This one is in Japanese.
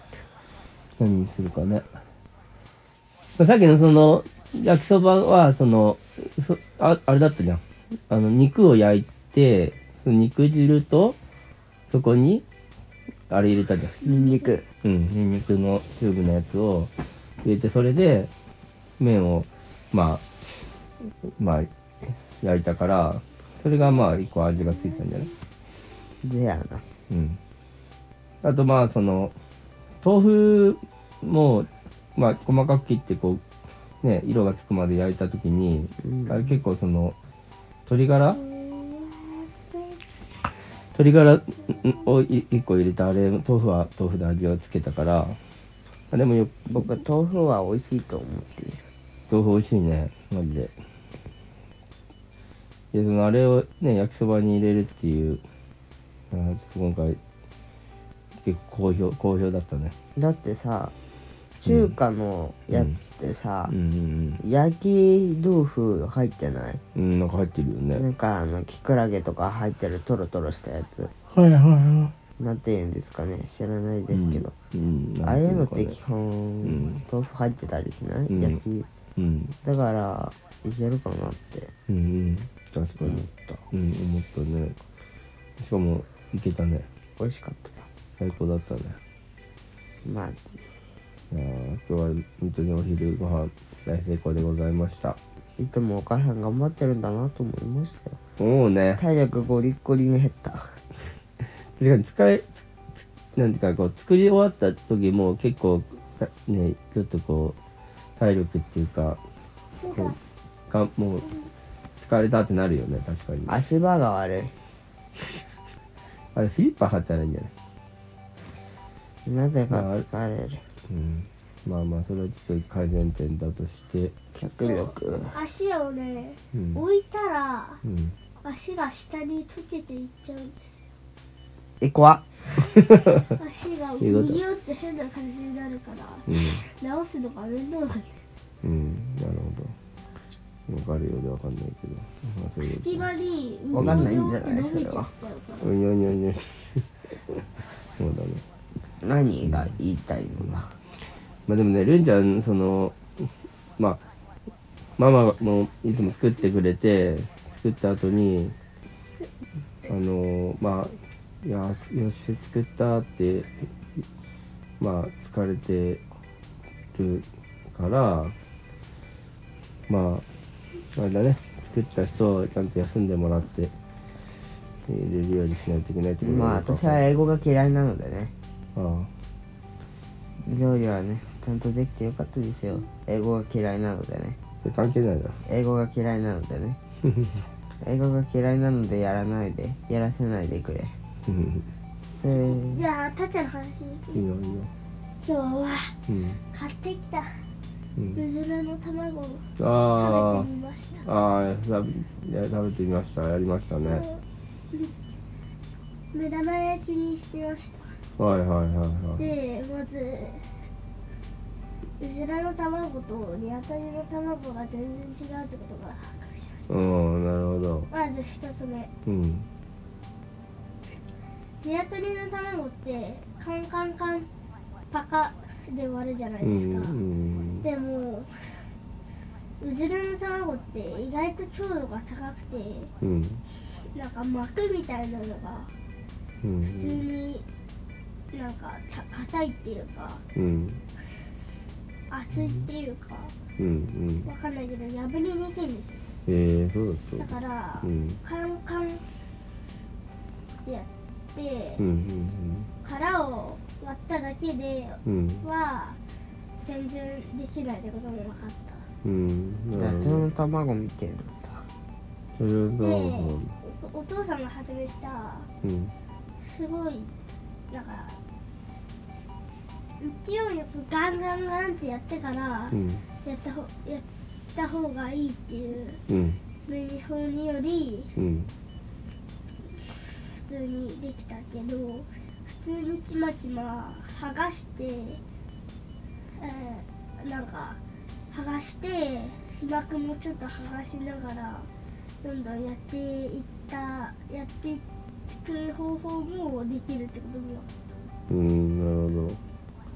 何にするかね。さっきのその、焼きそばは、その、そああれだったじゃん。あの、肉を焼いて、その肉汁と、そこに、あれ入れたじゃん。ニンニク。うん、ニンニクのチューブのやつを入れて、それで、麺を、まあ、まあ、焼いたから、それがまあ、一個味がついたんじゃないでやな。うん。あと、まあ、その、豆腐も、まあ、細かく切って、こう、ね、色がつくまで焼いたときに、うんあれ結構その、鶏ガラ鶏ガラんを1個入れたあれ、豆腐は豆腐で味をつけたから、あれもよ、僕豆腐は美味しいと思っている豆腐美味しいねマジででそのあれをね焼きそばに入れるっていうあーちょっと今回結構好評好評だったねだってさ中華のやつってさうん、焼き豆腐入ってないうんうんうんなんか入ってるよなねんかあのキクラゲとか入ってるトロトロしたやつはいはいはなんて言うんですかね知らないですけど、うん、うん、ああいうのなんってかね基本、ん豆腐入ってたりしない、うん焼きうんだからいけるかなってうんうん確か思っにた、うん思ったねしかもいけたね美味しかった最高だったねまあいやー今日は本当にお昼ご飯大成功でございましたいつもお母さん頑張ってるんだなと思いましたよもうね体力ゴリッゴリに減った確かに使いつつなんていうかこう作り終わった時も結構たねちょっとこう体力っていうかこうがもう疲れたってなるよね確かにあ足場が悪いれスリッパ履ったらいいんじゃない、なぜか疲れる。うん、まあまあそれはちょっと改善点だとして脚力。足をねうん、置いたらうん、足が下に溶けていっちゃうんですえ、怖っ。よ足がういうことにゅって変な感じになるからうん直すのが面倒なんですうんなるほどわかるようでわかんないけど、まあ、そういうこ隙間にうわかんないにんじゅゃってない伸びちゃっちゃうかとうんにょんにょんにょん そうだね何が言いたいのか。まあでもね、るんちゃん、その、まあ、ママもいつも作ってくれて作った後にあのまあいやよし作ったってまあ疲れてるからまああれだね作った人をちゃんと休んでもらっていれるようにしないといけないってことまあなのか私は英語が嫌いなのでねあ料理はねちゃんとできてよかったですよ英語が嫌いなのでねあそれ関係ないな英語が嫌いなのでね英語が嫌いなのでやらないでやらせないでくれうんそういうじゃあ、たっちゃんの話に行くいいよいいよ今日はうん買ってきたうんうずらの卵をあ食べてみました。あああ食べいや食べてみましたやりましたねうん目玉焼きにしてました。はいはいはいはいでまずうずらの卵とニワトリの卵が全然違うってことが発覚しましたうんなるほどまず一つ目うんニワトリの卵ってカンカンカンパカで割るじゃないうですんか、うんでもうずらの卵って意外と強度が高くてうんなんか膜みたいなのがう普通んになんかた硬いっていうかうん厚いっていうかうんうんわかんないけど破れにくいんですよえー、そうだそうだだから、うんカンカンってやって、うんうん殻を割っただけでうんは全然できないってことも分かったうんうんなガるチョウほどの卵みたいなそれはそうなのおお父さんが発明したうんすごいなんか勢いよくガンガンガンってやってからうんやったほやった方がいいっていううんそれに風によりうん普通にできたけど普通にちまちま剥がして、えーなんか剥がして被膜もちょっと剥がしながらどんどんやっていったやっていく方法もできるってこともうんなるほ